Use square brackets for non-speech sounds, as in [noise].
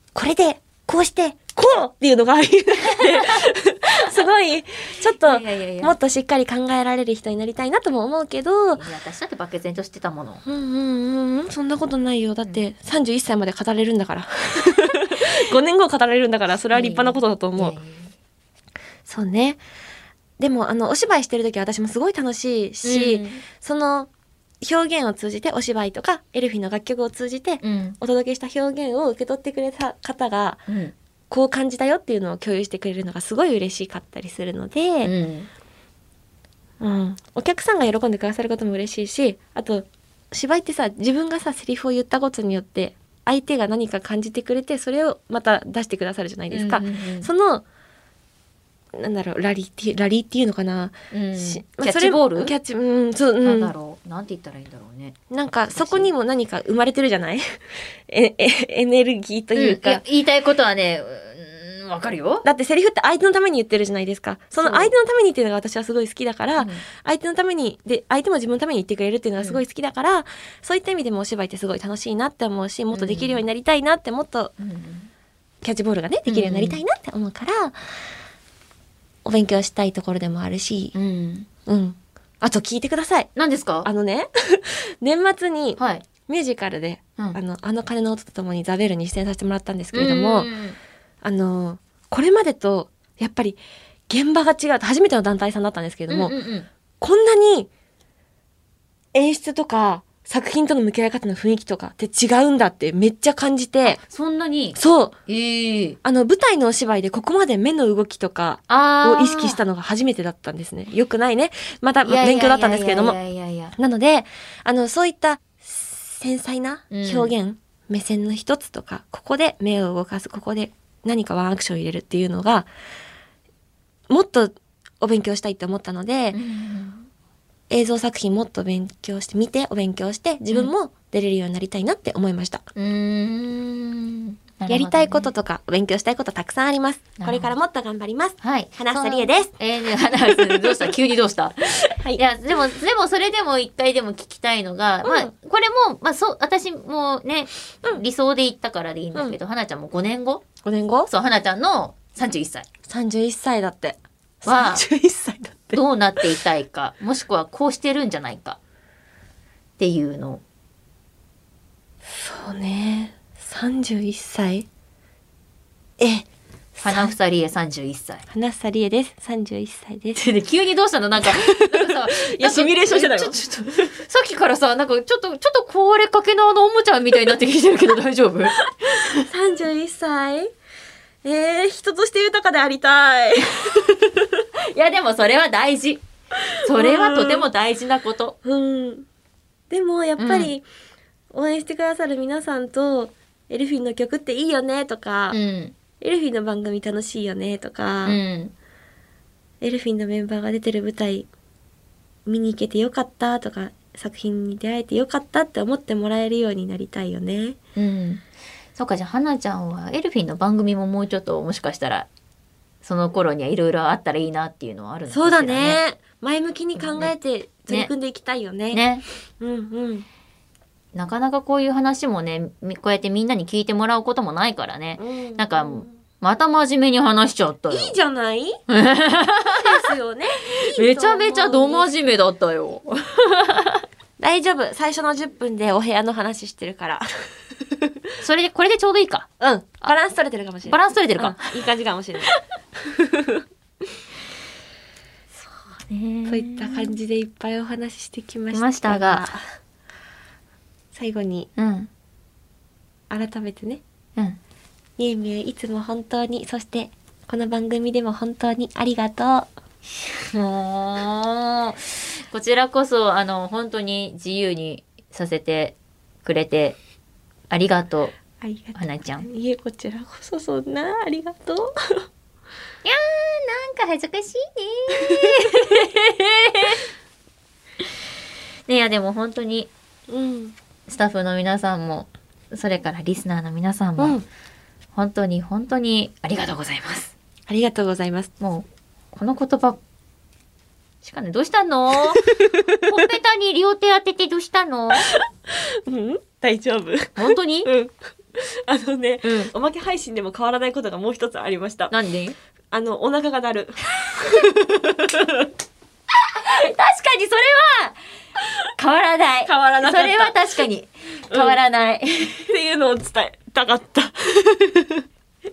これでこうしてこうっていうのがあり [laughs] すごいちょっといやいやいやもっとしっかり考えられる人になりたいなとも思うけどうんいや私だって漠然としてたものうんうんそんなことないよだって31歳まで語れるんだから [laughs] 5年後語られるんだからそれは立派なことだと思ういやいやいやそうねでもあのお芝居してる時は私もすごい楽しいし、その表現を通じてお芝居とかエルフィンの楽曲を通じてうんお届けした表現を受け取ってくれた方がうんこう感じたよっていうのを共有してくれるのがすごい嬉しかったりするのうで、んうんお客さんが喜んでくださることも嬉しいしあと芝居ってさ自分がさセリフを言ったことによって相手が何か感じてくれてそれをまた出してくださるじゃないですか。うんうんうんそのなんだろうラリーっていうラリーっていうのかな、うんしキャッチボールキャッチうんそう、うん、なんだろう、なんて言ったらいいんだろうね。なんかそこにも何か生まれてるじゃない [laughs] ええエネルギーというか、や言いたいことはね、うーんわかるよ。だってセリフって相手のために言ってるじゃないですかそのそう相手のためにっていうのが私はすごい好きだから、うん相手のためにで相手も自分のために言ってくれるっていうのがすごい好きだから、そういった意味でもお芝居ってすごい楽しいなって思うしもっとできるようになりたいなってもっとうんキャッチボールがねできるようになりたいなって思うから、お勉強したいところでもあるしう、ん。うん、あと聞いてください何ですかあのね [laughs] 年末にはい。ミュージカルでうんあの、あの鐘の音とともにザベルに出演させてもらったんですけれども、うんあの、これまでと、やっぱり、現場が違う、初めての団体さんだったんですけれども、うんうんうんこんなに、演出とか、作品との向き合い方の雰囲気とかって違うんだってめっちゃ感じて、そんなに、そう、ええあの、舞台のお芝居でここまで目の動きとかあを意識したのが初めてだったんですね。よくないね。また勉強だったんですけれどもい。やいやいやいやいやなので、あの、そういった繊細な表現、目線の一つとか、ここで目を動かす、ここで何かワンアクションを入れるっていうのが、もっとお勉強したいって思ったので、うん映像作品もっと勉強して、見てお勉強して、自分も出れるようになりたいなって思いました。うーん。なるほどねやりたいこと。とか、お勉強したいことたくさんあります。なるほどこれからもっと頑張ります。はい。花房理恵です。えーね、花 [laughs] 房どうした急にどうしたはいいや、でも、でもそれでも一回でも聞きたいのが、うんまあ、これも、まあ、そう、私もね、理想で言ったからでいいんだけど、花ちゃんも5年後5年後そう、花ちゃんの31歳。 ?31 歳だって。わあ31歳だって。どうなっていたいか、もしくはこうしてるんじゃないか。っていうの。そうね31歳え花ふさりえ31歳。花さりえです31歳です [laughs] で急にどうしたのなんか、なんかさ、いなやんかシミュレーションしてたよちょちょっとさっききからさ、なんかちょっと、ちょっと壊れかけのあのおもちゃみたいになってきてるけど大丈夫31歳えー、人として豊かでありた [laughs] い。いや、でもそれは大事。それはとても大事なこと。うん。でも、やっぱり、応援してくださる皆さんと、エルフィンの曲っていいよねとか、うん。エルフィンの番組楽しいよねとか、うん。エルフィンのメンバーが出てる舞台見に行けてよかったとか作品に出会えてよかったって思ってもらえるようになりたいよね。うん。そうか、じゃあ、花ちゃんはエルフィンの番組ももうちょっと、もしかしたら、その頃にはいろいろあったらいいなっていうのはあるのかしそうらだ。ね。前向きに考えて取り組んでいきたいよね。ね。うんうん。なかなかこういう話もね、みこうやってみんなに聞いてもらうこともないからね。うんなんかまた真面目に話しちゃったよ。いいじゃ [laughs] ないですよね。めちゃめちゃどま真面目だったよ。大丈夫。最初の10分でお部屋の話してるから。それで、これでちょうどいいか。うん。バランス取れてるかもしれなバラい。ンス取れてるか。うんいい感じかもしれない。といった感じでいっぱいお話ししてきましたましたが最後にうん。改めてねうん。みえみえいつも本当にそしてこの番組でも本当にありがともう、こちらこそ、あの、本当に自由にさせてくれて、ありがとう、うありが花ちゃん。ういえこちらこそそんなありがとうなんか恥ずかしい [laughs] ね。ねいや、でも本当に、うん、スタッフの皆さんも、それからリスナーの皆さんうも、ん、本当に本当にありがとうございます。ありがとうございますもう、この言葉、しかね、どうした [laughs] のほっぺたに両手当ててどうしたのうん大丈夫本当 [laughs] にうんあのねうん。おまけ配信でも変わらないことがもう一つありましたなんで確あのお腹が鳴るかにそれは、変わらない。 [laughs] 変わらなそかったれは確かに、変わらない。っていうのを伝えたかった